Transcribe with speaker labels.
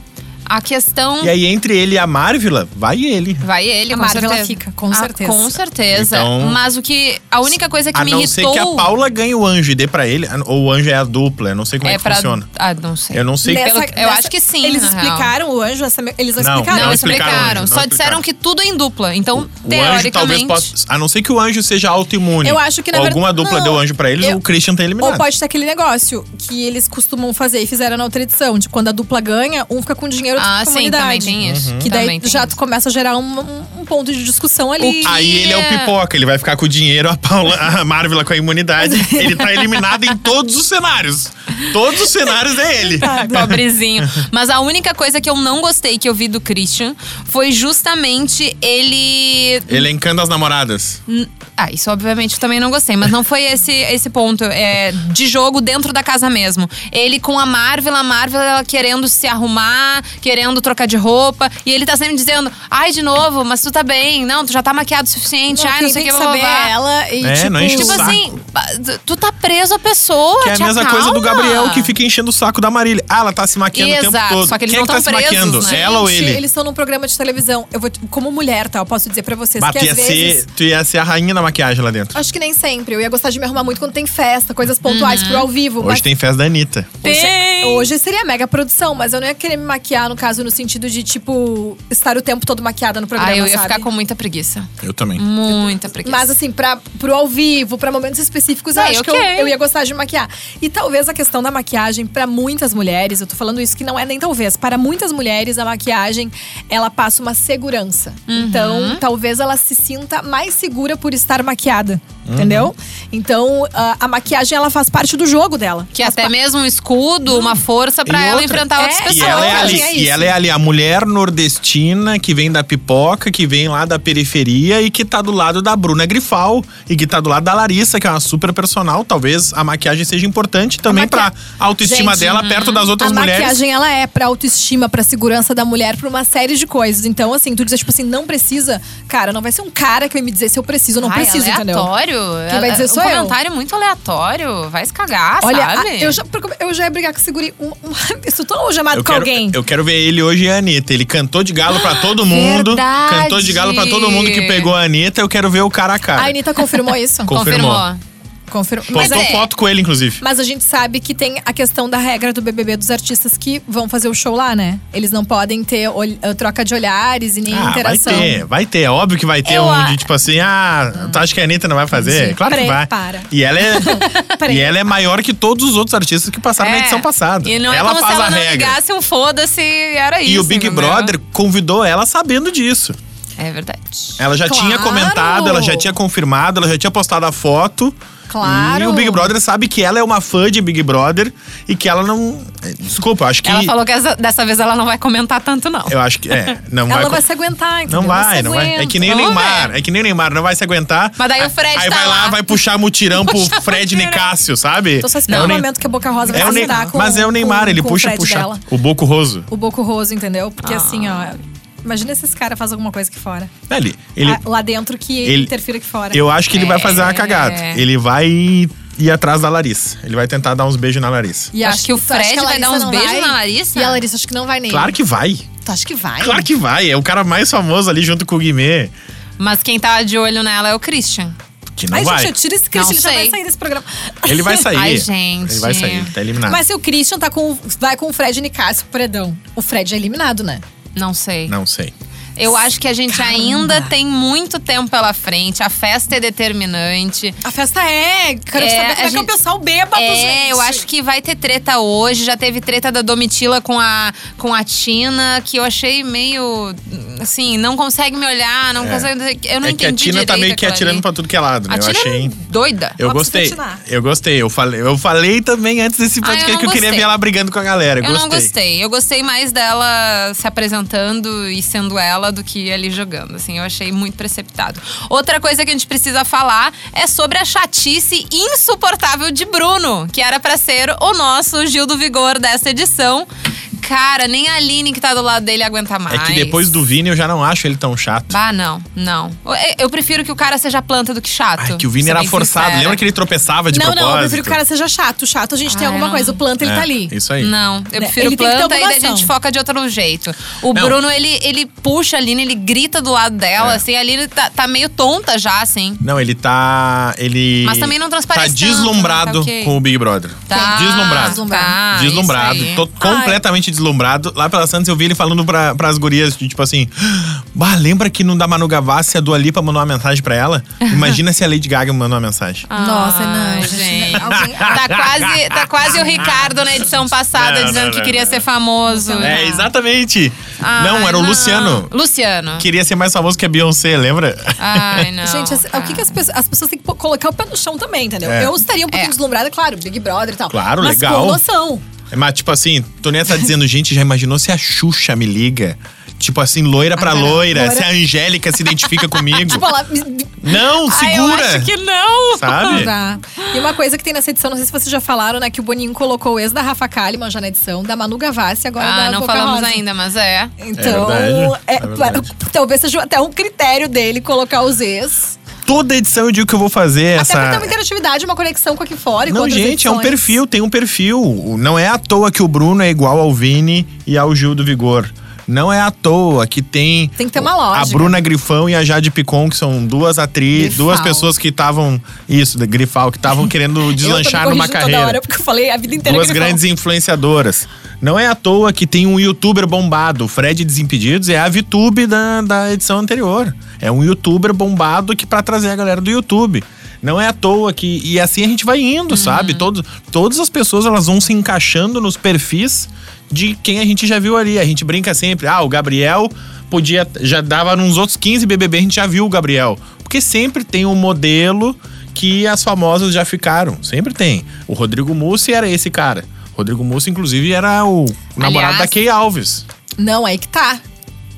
Speaker 1: A questão.
Speaker 2: E aí, entre ele e a Marvila, vai ele.
Speaker 1: Vai ele,
Speaker 3: A
Speaker 1: com
Speaker 3: Marvel,
Speaker 1: certeza.
Speaker 3: ela fica, com
Speaker 1: Ah,
Speaker 3: certeza.
Speaker 1: com certeza.
Speaker 2: Então-
Speaker 1: Mas o que. A única coisa É que
Speaker 2: a
Speaker 1: me
Speaker 2: não ser
Speaker 1: irritou.
Speaker 2: que a Paula ganhe o anjo e dê pra ele. Ou o anjo é a dupla, eu não sei como é,
Speaker 1: é
Speaker 2: que
Speaker 1: pra.
Speaker 2: funciona.
Speaker 1: Ah, não sei.
Speaker 2: Eu não sei.
Speaker 1: Nessa- Pelo que- eu acho que sim,
Speaker 3: Eles
Speaker 1: na real.
Speaker 3: explicaram o anjo, essa, me- eles não,
Speaker 2: Não,
Speaker 3: explicaram.
Speaker 1: Não,
Speaker 2: não
Speaker 1: eles
Speaker 2: explicaram
Speaker 1: explicaram.
Speaker 2: ainda, não
Speaker 1: Só disseram
Speaker 2: explicaram.
Speaker 1: que tudo é em dupla. Então,
Speaker 2: O anjo talvez
Speaker 1: teoricamente.
Speaker 2: possa. A não ser que o anjo seja autoimune.
Speaker 3: Eu acho que, na verdade-
Speaker 2: Alguma dupla
Speaker 3: não,
Speaker 2: deu anjo pra eles,
Speaker 3: eu-
Speaker 2: o Christian tá eliminado.
Speaker 3: Ou pode ser aquele negócio que eles costumam fazer e fizeram na outra edição, de quando a dupla ganha, um fica com dinheiro outro
Speaker 1: Ah,
Speaker 3: fica com
Speaker 1: sim,
Speaker 3: a
Speaker 1: também
Speaker 3: unidade.
Speaker 1: tem isso.
Speaker 3: Que daí
Speaker 1: Também tem
Speaker 3: já
Speaker 1: isso.
Speaker 3: tu começa a gerar um- um- uma, um ponto de discussão ali.
Speaker 2: Aí ele é o pipoca, ele vai ficar com o dinheiro, a Paula, a Marvel com a imunidade.
Speaker 1: é.
Speaker 2: Ele tá eliminado em todos os cenários. Todos os cenários é ele.
Speaker 1: Tá. Pobrezinho. Mas a única coisa que eu não gostei que eu vi do Christian foi justamente ele.
Speaker 2: Elencando as namoradas.
Speaker 1: N- Ah, isso obviamente eu também não gostei, mas não foi esse esse ponto é, de jogo dentro da casa mesmo. Ele com a Marvel, a Marvel ela querendo se arrumar, querendo trocar de roupa, e ele tá sempre dizendo: ai, de novo, mas tu tá bem, não, tu já tá maquiado o suficiente, ai, não
Speaker 3: quem
Speaker 1: sei o
Speaker 3: tem
Speaker 1: que,
Speaker 3: que
Speaker 1: blá, blá,
Speaker 3: saber
Speaker 1: blá.
Speaker 3: é ela e
Speaker 2: É,
Speaker 3: tipo,
Speaker 2: não enche o
Speaker 1: Tipo
Speaker 2: saco.
Speaker 1: assim, tu tá preso à pessoa,
Speaker 2: Que é a
Speaker 1: te
Speaker 2: mesma coisa do
Speaker 1: acalma.
Speaker 2: Gabriel que fica enchendo o saco da Marília. Ah, ela tá se maquiando o tempo
Speaker 1: Exato,
Speaker 2: todo.
Speaker 1: só que eles
Speaker 2: Quem é
Speaker 1: não
Speaker 2: que tá se
Speaker 1: tão presos,
Speaker 2: maquiando?
Speaker 1: né?
Speaker 2: Ela ou
Speaker 3: Gente,
Speaker 2: ele?
Speaker 3: Eles estão num programa de televisão. Eu vou, como mulher, tá? Eu posso dizer pra vocês
Speaker 2: Bah, tu
Speaker 3: que
Speaker 2: ia
Speaker 3: às vezes.
Speaker 2: ser, tu ia ser a rainha da maquiagem lá dentro.
Speaker 3: Acho que nem sempre. Eu ia gostar de me arrumar muito quando tem festa, coisas pontuais pro ao vivo. mas
Speaker 2: Hoje tem festa da Anitta.
Speaker 1: Tem.
Speaker 3: Uhum. Hoje seria mega produção, mas eu não ia querer me maquiar, no caso, no sentido de, tipo, estar o tempo todo maquiada no programa, Ah,
Speaker 1: Ai, Ah, eu ia
Speaker 3: sabe?
Speaker 1: ficar com muita preguiça.
Speaker 2: Eu também.
Speaker 1: Muita preguiça.
Speaker 3: Mas assim, pra, pro ao vivo, pra momentos específicos, eu
Speaker 1: Aí,
Speaker 3: acho que
Speaker 1: ok.
Speaker 3: eu, eu ia gostar de maquiar. E talvez a questão da maquiagem, pra muitas mulheres, eu tô falando isso que não é nem talvez, para muitas mulheres a maquiagem, ela passa uma segurança.
Speaker 1: Uhum.
Speaker 3: Então, talvez ela se sinta mais segura por estar maquiada,
Speaker 2: Uhum.
Speaker 3: entendeu? Então, a, a maquiagem, ela faz parte do jogo dela.
Speaker 1: que até mesmo um escudo, uma força pra
Speaker 2: E
Speaker 1: ela
Speaker 2: outra-
Speaker 1: enfrentar outras
Speaker 3: É,
Speaker 1: pessoas.
Speaker 2: E ela, é
Speaker 3: eu acho
Speaker 2: ali,
Speaker 3: que é
Speaker 2: e
Speaker 3: isso.
Speaker 2: ela é ali, a mulher nordestina que vem da pipoca, que vem lá da periferia e que tá do lado da Bruna Grifal e que tá do lado da Larissa, que é uma super personal. Talvez a maquiagem seja importante também
Speaker 3: maqui-
Speaker 2: pra autoestima
Speaker 3: Gente,
Speaker 2: dela perto das outras
Speaker 3: a
Speaker 2: mulheres.
Speaker 3: maquiagem, ela é pra autoestima, pra segurança da mulher, pra uma série de coisas. Então, assim, tu dizer, tipo assim, não precisa. Cara, não vai ser um cara que vai me dizer se eu preciso ou não
Speaker 1: Ai,
Speaker 3: preciso, entendeu?
Speaker 1: é aleatório.
Speaker 3: Quem vai dizer
Speaker 1: um
Speaker 3: sou eu.
Speaker 1: comentário muito aleatório. Vai se cagar,
Speaker 3: Olha,
Speaker 1: Ah, sabe?
Speaker 3: a- eu, já, eu já ia brigar com o Seguri. Um, um, se eu tô algemado
Speaker 2: Eu
Speaker 3: com
Speaker 2: quero,
Speaker 3: alguém. Ah,
Speaker 2: eu quero ver ele hoje e a Anitta. Ele cantou de galo pra todo mundo.
Speaker 1: Verdade.
Speaker 2: Cantou de galo pra todo mundo que pegou a Anitta. Eu quero ver o cara a cara.
Speaker 3: A Anitta confirmou isso.
Speaker 2: Co- confirmou.
Speaker 3: confirmou. Mas,
Speaker 2: Postou
Speaker 1: é-
Speaker 2: foto com ele, inclusive.
Speaker 3: mas a gente sabe que tem a questão da regra do BBB dos artistas que vão fazer o show lá, né? Eles não podem ter ol- eh, troca de olhares e nem
Speaker 2: Ah,
Speaker 3: interação.
Speaker 2: vai ter, vai ter. É Óbvio que vai ter
Speaker 1: Eu
Speaker 2: um
Speaker 1: a-
Speaker 2: de tipo assim, ah, tu acha que a Anitta não vai fazer?
Speaker 3: Sim.
Speaker 2: Claro que vai.
Speaker 3: Prepara.
Speaker 2: E ela é.
Speaker 3: Prepara.
Speaker 2: e ela é maior que todos os outros artistas que passaram Tá na edição passada.
Speaker 1: É. E não
Speaker 2: ela
Speaker 1: é como
Speaker 2: faz
Speaker 1: se ela
Speaker 2: a
Speaker 1: não
Speaker 2: regra.
Speaker 1: ligasse um foda-se e era isso.
Speaker 2: e o Big
Speaker 1: entendeu?
Speaker 2: Brother convidou ela sabendo disso.
Speaker 1: É verdade.
Speaker 2: Ela já tinha
Speaker 3: Claro.
Speaker 2: comentado, ela já tinha confirmado, ela já tinha postado a foto.
Speaker 3: Claro.
Speaker 2: E o Big Brother sabe que ela é uma fã de Big Brother e que ela não. Desculpa, eu acho que.
Speaker 1: Ela falou que essa- dessa vez ela não vai comentar tanto, não.
Speaker 2: Eu acho que. É, não
Speaker 3: Ela
Speaker 2: vai.
Speaker 3: não vai se aguentar, entendeu?
Speaker 2: Não vai,
Speaker 3: se
Speaker 2: não vai. É
Speaker 3: aguenta.
Speaker 2: que nem o
Speaker 1: Vamos
Speaker 2: Neymar.
Speaker 1: ver.
Speaker 2: É que nem o Neymar, não vai se aguentar.
Speaker 1: Mas daí o Fred
Speaker 2: Aí
Speaker 1: tá
Speaker 2: vai lá,
Speaker 1: lá.
Speaker 2: vai puxar mutirão pro
Speaker 1: Puxar
Speaker 2: Fred
Speaker 1: mutirão.
Speaker 2: Nicásio, sabe?
Speaker 3: Tô Então só
Speaker 2: É
Speaker 3: esperando
Speaker 2: o
Speaker 3: o
Speaker 2: Ney-
Speaker 3: momento que a Boca Rosa vai
Speaker 2: é o
Speaker 3: se
Speaker 2: Ney-
Speaker 3: mudar com
Speaker 2: Mas é o Neymar,
Speaker 3: com-
Speaker 2: ele
Speaker 3: com o
Speaker 2: puxa,
Speaker 3: Fred
Speaker 2: puxa. Ah.
Speaker 3: dela.
Speaker 2: O Boco Roso.
Speaker 3: O Boco Roso, entendeu? Porque assim, ó… Imagina se esse cara faz alguma coisa aqui fora.
Speaker 2: Ali, ele,
Speaker 3: Ah, lá dentro que
Speaker 2: ele-
Speaker 3: interfira aqui fora.
Speaker 2: eu acho que ele vai fazer uma
Speaker 1: É.
Speaker 2: cagada. Ele vai ir atrás da Larissa. Ele vai tentar dar uns beijos na Larissa.
Speaker 3: E
Speaker 1: Acho que o
Speaker 3: tu acha
Speaker 1: Fred
Speaker 3: a
Speaker 1: vai dar
Speaker 3: Larissa
Speaker 1: uns
Speaker 3: não
Speaker 1: beijos na Larissa?
Speaker 3: E a Larissa acho que não vai nem.
Speaker 2: Claro que vai.
Speaker 3: Tu acha que vai?
Speaker 2: Claro que vai. É o cara mais famoso ali junto com o Guimê.
Speaker 1: Mas quem tá de olho nela é o Christian.
Speaker 2: Que não
Speaker 3: Ai,
Speaker 2: vai.
Speaker 3: gente, eu tiro esse Christian,
Speaker 1: Não
Speaker 3: ele já
Speaker 1: sei.
Speaker 3: vai sair desse programa.
Speaker 2: Ele vai sair.
Speaker 1: Ai, gente.
Speaker 2: Ele vai sair, tá eliminado.
Speaker 3: Mas se o Christian tá com, vai com o Fred Nicásio pro Predão, o Fred é eliminado, né?
Speaker 1: Não sei.
Speaker 2: Não sei.
Speaker 1: Eu acho que a gente
Speaker 3: Caramba.
Speaker 1: ainda tem muito tempo pela frente. A festa é determinante.
Speaker 3: A festa é. Quero
Speaker 1: É,
Speaker 3: saber
Speaker 1: a
Speaker 3: como é que é o
Speaker 1: gente-
Speaker 3: pessoal bêbado,
Speaker 1: é,
Speaker 3: gente.
Speaker 1: eu acho que vai ter treta hoje. Já teve treta da Domitila com a, com a Tina, que eu achei meio. Assim, não consegue me olhar, não
Speaker 2: É.
Speaker 1: consegue. Eu não
Speaker 2: é
Speaker 1: entendi.
Speaker 2: que a Tina tá
Speaker 1: direito
Speaker 2: meio que
Speaker 1: aquilo
Speaker 2: atirando
Speaker 1: ali.
Speaker 2: pra tudo que é lado, né?
Speaker 1: A
Speaker 2: eu
Speaker 1: Tina
Speaker 2: achei.
Speaker 1: é doida.
Speaker 2: Eu
Speaker 3: Ela
Speaker 2: gostei.
Speaker 3: precisa continuar.
Speaker 2: Eu gostei. Eu falei, eu falei também antes desse
Speaker 1: Ah, eu
Speaker 2: podcast
Speaker 1: não
Speaker 2: que eu queria
Speaker 1: gostei.
Speaker 2: ver ela brigando com a galera.
Speaker 1: Eu não gostei. Eu gostei mais dela se apresentando e sendo ela do que ali jogando. Assim, eu achei muito precipitado. Outra coisa que a gente precisa falar é sobre a chatice insuportável de Bruno, que era pra ser o nosso Gil do Vigor dessa edição. Cara, nem a Aline que tá do lado dele aguenta mais.
Speaker 2: É que depois do Vini eu já não acho ele tão chato.
Speaker 1: Bah, não, não. Eu- Eu prefiro que o cara seja planta do que chato.
Speaker 2: Ai, que o Vini
Speaker 1: ser
Speaker 2: era
Speaker 1: bem
Speaker 2: forçado.
Speaker 1: sincera.
Speaker 2: Lembra que ele tropeçava de
Speaker 3: não,
Speaker 2: propósito?
Speaker 3: não, eu prefiro que o cara seja chato. Chato, a gente tem
Speaker 1: Ah,
Speaker 3: alguma
Speaker 1: não.
Speaker 3: coisa. O planta, ele
Speaker 2: É,
Speaker 3: tá ali.
Speaker 2: Isso aí.
Speaker 1: Não, eu
Speaker 3: Né?
Speaker 1: prefiro
Speaker 3: Ele tem que ter
Speaker 1: planta e
Speaker 3: alguma
Speaker 1: daí a gente
Speaker 3: ação.
Speaker 1: foca de outro jeito. O
Speaker 2: Não.
Speaker 1: Bruno, ele, ele puxa a Aline, ele grita do lado dela,
Speaker 2: É.
Speaker 1: assim. A Aline tá, tá meio tonta já, assim.
Speaker 2: Não, ele tá. Ele.
Speaker 1: Mas também não
Speaker 2: Tá
Speaker 1: transparece tanto,
Speaker 2: deslumbrado
Speaker 1: né? Tá ok.
Speaker 2: com o Big Brother.
Speaker 1: Tá,
Speaker 2: Deslumbrado.
Speaker 1: tá,
Speaker 2: deslumbrado.
Speaker 1: isso aí.
Speaker 2: Tô completamente deslumbrado. Lá pela Santos eu vi ele falando pra, pras gurias, de, tipo assim: Bah, lembra que não dá Manu Gavassi a Dua Lipa mandou uma mensagem pra ela? Imagina se a Lady Gaga mandou uma mensagem.
Speaker 3: Nossa, não,
Speaker 1: Ai,
Speaker 3: gente.
Speaker 1: Ah,
Speaker 3: né,
Speaker 1: gente.
Speaker 3: Alguém-
Speaker 1: Tá quase, tá quase o Ricardo na edição passada
Speaker 2: Não,
Speaker 1: dizendo
Speaker 2: não,
Speaker 1: que
Speaker 2: não,
Speaker 1: queria
Speaker 2: não.
Speaker 1: ser famoso.
Speaker 2: É, exatamente.
Speaker 1: Ah. Ai,
Speaker 2: não, era o Luciano.
Speaker 1: Luciano.
Speaker 2: Queria ser mais famoso que a Beyoncé, lembra?
Speaker 1: Ai, não.
Speaker 3: Gente, as- o que, que as, pessoas, as pessoas têm que pô- colocar o pé no chão também, entendeu?
Speaker 2: É.
Speaker 3: Eu estaria um pouquinho
Speaker 1: É.
Speaker 3: deslumbrada, claro, Big Brother e tal.
Speaker 2: Claro,
Speaker 3: mas
Speaker 2: legal.
Speaker 3: Com noção.
Speaker 2: Mas, tipo assim, Toninha tá dizendo, gente, já imaginou se a Xuxa me liga? Tipo assim, loira pra
Speaker 3: cara,
Speaker 2: loira,
Speaker 3: loira.
Speaker 2: se a Angélica se identifica comigo.
Speaker 3: Tipo, ela. me-
Speaker 2: não,
Speaker 1: Ai, eu
Speaker 2: segura!
Speaker 1: acho que não.
Speaker 2: Sabe?
Speaker 3: Tá. E uma coisa que tem nessa edição, não sei se vocês já falaram, né? Que o Boninho colocou o ex da Rafa Kalimann já na edição, da Manu Gavassi, agora
Speaker 1: Ah,
Speaker 3: da
Speaker 1: não
Speaker 3: Boca
Speaker 1: falamos
Speaker 3: Rosa.
Speaker 1: ainda, mas é.
Speaker 3: Então,
Speaker 2: É verdade,
Speaker 3: é-
Speaker 2: é verdade.
Speaker 3: talvez seja até um critério dele colocar os ex.
Speaker 2: Toda edição eu digo que eu vou fazer
Speaker 3: Até porque tem uma
Speaker 2: essa.
Speaker 3: interatividade, uma conexão com aqui fora. e com
Speaker 2: Não,
Speaker 3: outras
Speaker 2: gente, é um
Speaker 3: edições.
Speaker 2: perfil, tem um perfil. Não é à toa que o Bruno é igual ao Vini e ao Gil do Vigor. Não é à toa que tem.
Speaker 3: Tem que ter uma lógica.
Speaker 2: A Bruna Grifão e a Jade Picon, que são duas atrizes,
Speaker 3: Grifal.
Speaker 2: duas pessoas que estavam. Isso, da Grifal, que estavam querendo
Speaker 3: Eu tô me
Speaker 2: deslanchar numa
Speaker 3: corrigindo
Speaker 2: carreira.
Speaker 3: Toda hora, porque eu falei a vida inteira
Speaker 2: Duas
Speaker 3: que ele
Speaker 2: grandes influenciadoras. Não é à toa que tem um youtuber bombado. O Fred Desimpedidos é a VTube da, da edição anterior. É um youtuber bombado que para trazer a galera do YouTube. Não é à toa que. E assim a gente vai
Speaker 3: Uhum.
Speaker 2: indo, sabe? Todo, todas as pessoas elas vão se encaixando nos perfis de quem a gente já viu ali. A gente brinca sempre. Ah, o Gabriel podia. Já dava nos outros 15 BBB, a gente já viu o Gabriel. Porque sempre tem um modelo que as famosas já ficaram. Sempre tem. O Rodrigo Mussi era esse cara. Rodrigo Mussi, inclusive, era o namorado da Kay Alves.
Speaker 3: Não, aí que tá.